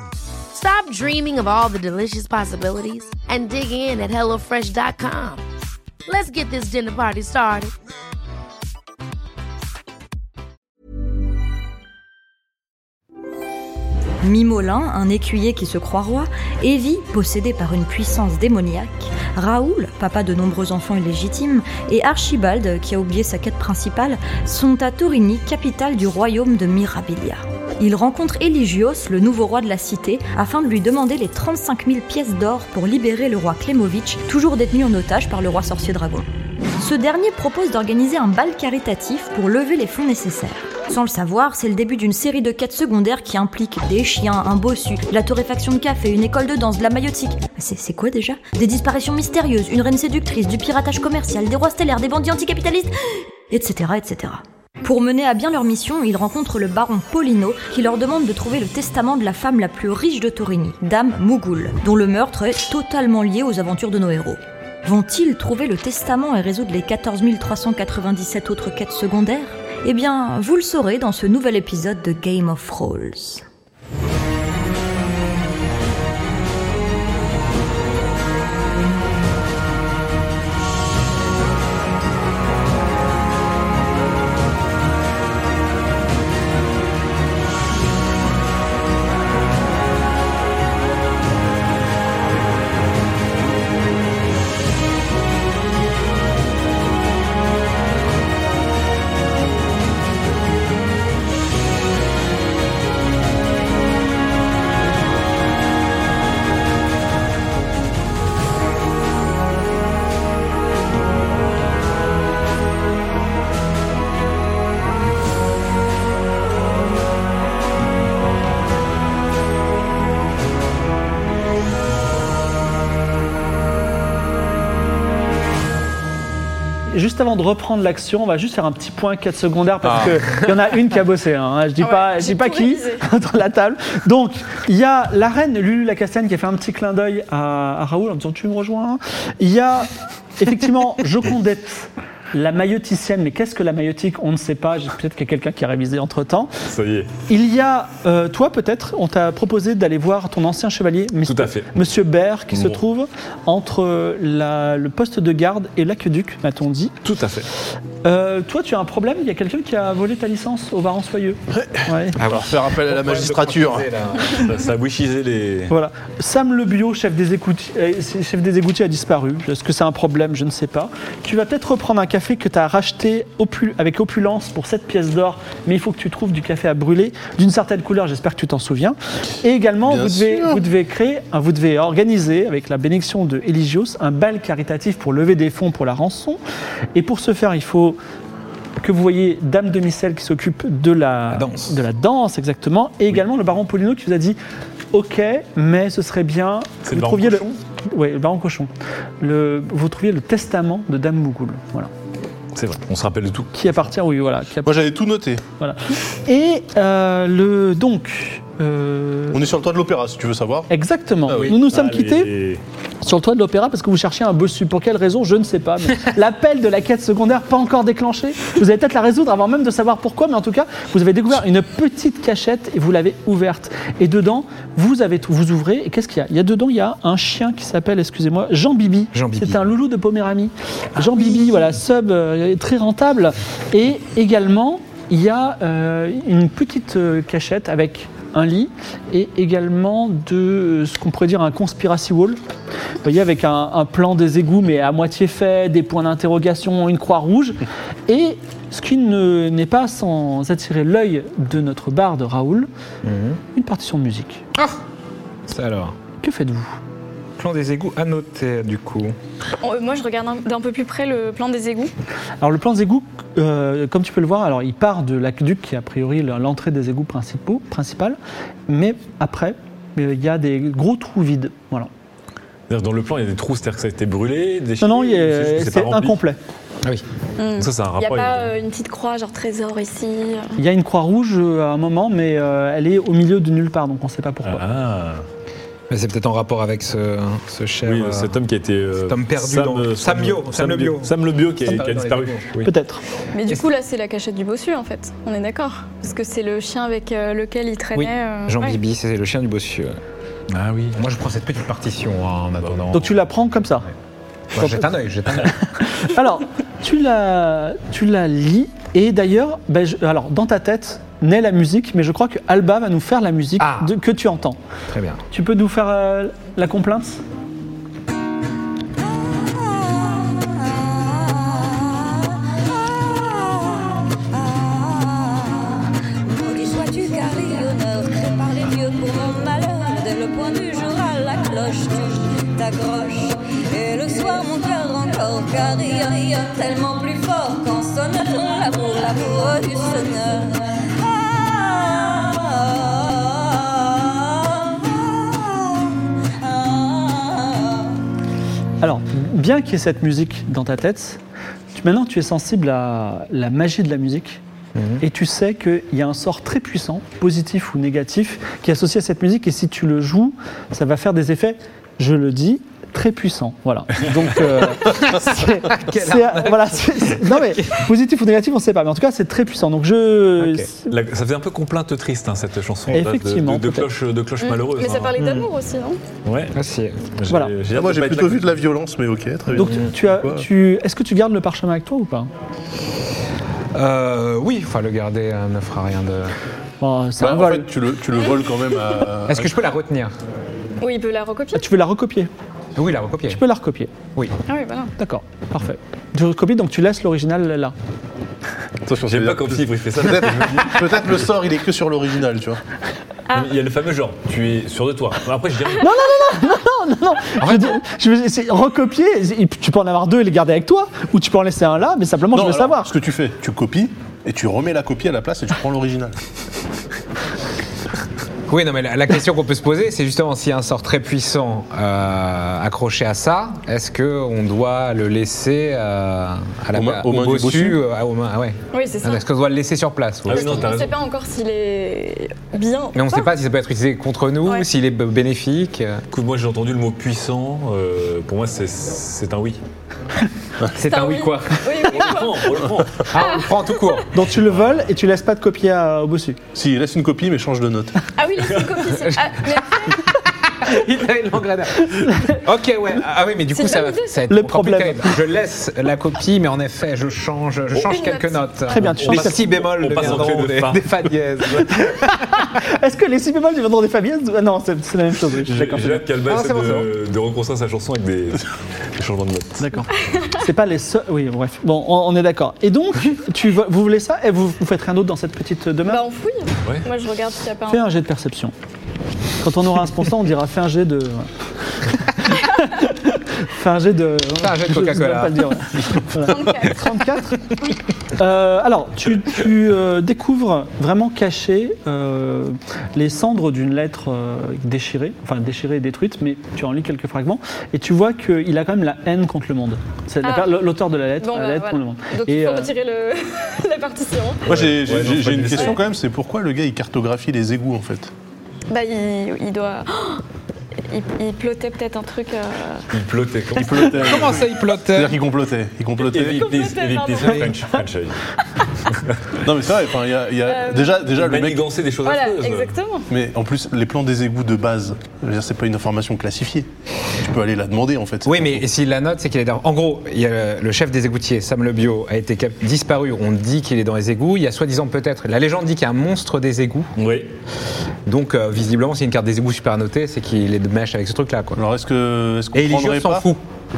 Stop dreaming of all the delicious possibilities and dig in at HelloFresh.com. Let's get this dinner party started. Mimolin, un écuyer qui se croit roi, Evie, possédée par une puissance démoniaque, Raoul, papa de nombreux enfants illégitimes, et Archibald, qui a oublié sa quête principale, sont à Torini, capitale du royaume de Mirabilia. Ils rencontrent Eligios, le nouveau roi de la cité, afin de lui demander les 35 000 pièces d'or pour libérer le roi Klemovitch, toujours détenu en otage par le roi sorcier dragon. Ce dernier propose d'organiser un bal caritatif pour lever les fonds nécessaires. Sans le savoir, c'est le début d'une série de quêtes secondaires qui impliquent des chiens, un bossu, de la torréfaction de café, une école de danse, de la maillotique. C'est quoi déjà Des disparitions mystérieuses, une reine séductrice, du piratage commercial, des rois stellaires, des bandits anticapitalistes, etc. etc. Pour mener à bien leur mission, ils rencontrent le baron Polino qui leur demande de trouver le testament de la femme la plus riche de Torini, Dame Mougoul, dont le meurtre est totalement lié aux aventures de nos héros. Vont-ils trouver le testament et résoudre les 14 397 autres quêtes secondaires Eh bien, vous le saurez dans ce nouvel épisode de Game of Rolls. Juste avant de reprendre l'action, on va juste faire un petit point 4 secondaires parce Ah. que qu'il y en a une qui a bossé. hein. Je dis pas, je dis pas qui entre la table. Donc, il y a la reine Lulu la Castagne qui a fait un petit clin d'œil à, à Raoul en disant Tu me rejoins Il y a effectivement Jocondette. La mailloticienne, mais qu'est-ce que la maillotique On ne sait pas. J'ai- Peut-être qu'il y a quelqu'un qui a révisé entre temps. Ça y est. Il y a, euh, toi peut-être, on t'a proposé d'aller voir ton ancien chevalier, monsieur, Tout à fait. monsieur Baird, qui se Bon. trouve entre euh, la- le poste de garde et l'aqueduc, m'a-t-on dit. Tout à fait. Euh, toi, tu as un problème, il y a quelqu'un qui a volé ta licence au Varan Soyeux. Ouais. Alors faire appel à la magistrature. Ça- Ça a wishisé les. Voilà. Sam Le Bio, chef des, écoutiers, euh, chef des égoutiers, a disparu. Est-ce que c'est un problème Je ne sais pas. Tu vas peut-être reprendre un café que tu as racheté opu- avec opulence pour 7 pièces d'or, mais il faut que tu trouves du café à brûler d'une certaine couleur, j'espère que tu t'en souviens. Et également, Bien vous devez, sûr. vous devez créer, un- vous devez organiser, avec la bénédiction de Eligios, un bal caritatif pour lever des fonds pour la rançon. Et pour ce faire, il faut que vous voyez Dame Demicelle qui s'occupe de la, La danse. de la danse exactement, et également le baron Polino qui vous a dit OK, mais ce serait bien que C'est vous le baron trouviez cochon le ouais, le baron cochon. Le, vous trouviez le testament de Dame Mougoul, voilà, C'est vrai. On se rappelle de tout. qui appartient oui voilà, qui app- Moi j'avais tout noté. voilà. Et euh, le donc euh, On est sur le toit de l'opéra si tu veux savoir. Exactement. Ah oui. Nous nous sommes Ah, les- quittés sur le toit de l'opéra parce que vous cherchiez un bossu. Pour quelle raison Je ne sais pas. mais L'appel de la quête secondaire pas encore déclenché. Vous allez peut-être la résoudre avant même de savoir pourquoi, mais en tout cas, vous avez découvert une petite cachette et vous l'avez ouverte. Et dedans, vous avez tout. Vous ouvrez et qu'est-ce qu'il y a Il y a dedans, il y a un chien qui s'appelle, excusez-moi, Jean Bibi. Jean Bibi. C'est un loulou de Poméranie. Jean Bibi, voilà, sub euh, très rentable et également il y a euh, une petite euh, cachette avec un lit et également de euh, ce qu'on pourrait dire un conspiracy wall. Vous voyez, avec un, un plan des égouts, mais à moitié fait, des points d'interrogation, une croix rouge. Et ce qui ne- n'est pas sans attirer l'œil de notre barde Raoul, une partition de musique. Ça alors. Que faites-vous Plan des égouts à noter du coup. On- euh, Moi, je regarde un- d'un peu plus près le plan des égouts. Alors, le plan des égouts, euh, comme tu peux le voir, alors il part de l'aqueduc, qui est a priori l'entrée des égouts principaux, principale, mais après, euh, il y a des gros trous vides. Voilà. D'ailleurs, Dans le plan, il y a des trous, c'est-à-dire que ça a été brûlé, des Non, non, il y a- c'est juste que c'est pas rempli. incomplet. Ah oui. Hmm. Ça, c'est un Il n'y a rapport. pas évidemment. euh, une petite croix, genre trésor ici euh. Il y a une croix rouge euh, à un moment, mais euh, elle est au milieu de nulle part, donc on ne sait pas pourquoi. Ah, Mais c'est peut-être en rapport avec ce, ce cher. oui, euh, cet homme qui a été. euh, cet homme perdu dans- euh, Sam Bio, Sam le Bio. Sam le bio qui Sam a, qui a dans les disparu. égouts. Oui. Peut-être. Mais du Est-ce- coup, là, c'est la cachette du bossu, en fait. On est d'accord. Parce que c'est le chien avec euh, lequel il traînait. Oui, euh, Jean ouais. Bibi, c'est le chien du bossu. Ah oui. Moi, je prends cette petite partition hein, en attendant. Donc tu la prends comme ça. Moi, jette un œil, jette un œil. Alors, tu la, tu la lis, et d'ailleurs, ben, je- alors, dans ta tête naît la musique, mais je crois que Alba va nous faire la musique Ah. de- que tu entends. Très bien. Tu peux nous faire euh, la complainte Maudit sois-tu car il honore, prépare les dieux pour mon malheur. Dès le point du jour à la cloche, tu t'accroches. Et le soir, mon cœur encore, car il y a tellement plus fort quand sonne l'amour, l'amour du sonneur. Ah, ah, ah, ah. Alors, bien qu'il y ait cette musique dans ta tête, tu- maintenant tu es sensible à la magie de la musique. Mhm. Et tu sais qu'il y a un sort très puissant, positif ou négatif, qui est associé à cette musique. Et si tu le joues, ça va faire des effets, je le dis, très puissants. Voilà. Donc, euh, c'est- c'est- euh, voilà, c'est- c'est- non mais positif ou négatif, on ne sait pas. Mais en tout cas, c'est très puissant. Donc, je. Ok. La- ça fait un peu complainte triste, hein, cette chanson. là, de- Effectivement, De, de, peut-être. cloche, de cloche Hmm. malheureuse. Mais ça hein. parlait d'amour aussi, non Ouais. Ah, si. J'ai- Voilà. j'ai hâte Moi, de j'ai pas être plutôt là- vu de la violence, mais ok, très bien. Bah, Donc, tu as, Euh, Pourquoi tu, est-ce que tu gardes le parchemin avec toi ou pas Euh, oui, enfin, le garder euh, ne fera rien de. Bon, c'est Bah, un en vol. fait, tu le, tu le voles quand même à. Est-ce que je peux la retenir Oui, il peut la recopier. Ah, Tu veux la recopier Oui, la recopier. Tu peux la recopier. Oui. Ah oui, voilà. D'accord, parfait. Tu recopies, donc tu laisses l'original là. Attention, J'aime pas c'est-à-dire- quand Fibre il fait ça. Peut-être peut-être le sort, il est que sur l'original, tu vois. Ah. Il y a le fameux genre, tu es sûr de toi. Après, je dirais. Je veux dire, je veux- c'est recopier, c'est- tu peux en avoir deux et les garder avec toi, ou tu peux en laisser un là, mais simplement je veux alors, savoir. Ce que tu fais, tu copies et tu remets la copie à la place et tu prends l'original. Oui, non, mais la, la question qu'on peut se poser, c'est justement s'il y a un sort très puissant euh, accroché à ça, est-ce que on doit le laisser euh, à la Aux mains- au aux mains du bossu, bossu euh, ah, aux mains, ah ouais. Oui, c'est ça. Non, Est-ce qu'on doit le laisser sur place oui. Ah oui, Parce non, qu'on t'as ne sait raison. pas encore s'il est bien. Mais on ne sait pas si ça peut être utilisé contre nous, Ouais. s'il est b- bénéfique. euh. Écoute, moi j'ai entendu le mot puissant, euh, pour moi c'est- c'est un oui. C'est un oui quoi Oui, oui, On le prend, on le prend. Ah, on le prend tout court. Donc tu le voles et tu laisses pas de copier à- au bossu. Si, laisse une copie, mais change de note. Ah oui, laisse une copie. c'est- Ah, mais Il avait l'engrenage. Ok, ouais. Ah oui, mais du C'est coup, ça une va, bonne idée. ça va être Le encore plus problème. terrible. Je laisse la copie, mais en effet, je change, je change Une quelques notes. Très bien, tu Les changes quelques- si bémols On passe en clé deviendront de des, fa. des fa dièse. Est-ce que les six bémols deviendront des familles Ah Non, c'est c'est la même chose. oui, je suis J'ai D'accord, j'ai hâte qu'Alba Ah, essaie c'est bon, de, de reconstruire sa chanson avec des, des changements de notes. d'accord. C'est pas les seuls. Oui, bref. Bon, on, on est d'accord. Et donc, tu, vo- vous voulez ça et vous, vous faites rien d'autre dans cette petite demeure bah, on fouille. Ouais. Moi, je regarde s'il n'y a pas Fais un. un jet de perception. Quand on aura un sponsor, on dira fais un jet de. fais un jet de. Fais un jet Je- de je Coca-Cola. saurais pas le dire, ouais. Voilà. 34. 34 Euh, Alors, tu, tu, euh, découvres vraiment cachées euh, les cendres d'une lettre euh, déchirée, enfin déchirée et détruite, mais tu en lis quelques fragments, et tu vois qu'il a quand même la haine contre le monde. C'est la Ah. per- l'auteur de la lettre, Bon, la bah, lettre voilà. contre le monde. Donc, Et, il faut euh, retirer le... la partition. Moi, j'ai j'ai- Ouais, non, j'ai- faut j'ai une laisser. question quand même, c'est pourquoi le gars, il cartographie les égouts, en fait Bah, il, il doit. Oh il, il plotait peut-être un truc. euh, Il plotait. Comment Il plotait. Comment ça, il plotte C'est-à-dire qu'il complotait. Il complotait. Eric, please, Eric, please, Complètement, French, French. Non, mais c'est vrai, enfin, il y a, il y a- Euh, déjà, déjà le mec. Manigancer des choses Voilà, affreuses. exactement. Mais en plus, les plans des égouts de base, je veux dire, c'est pas une information classifiée. Tu peux aller la demander, en fait. Oui, mais s'il la note, c'est qu'il est dans. En gros, il y a le, le chef des égoutiers, Sam Le Bio, a été cap- disparu. On dit qu'il est dans les égouts. Il y a soi-disant peut-être. La légende dit qu'il y a un monstre des égouts. Oui. Donc, euh, visiblement, c'est une carte des égouts super notée, c'est qu'il est de mèche avec ce truc-là, quoi. Alors, est-ce que est-ce Et qu'on Eligios prendrait s'en pas fout.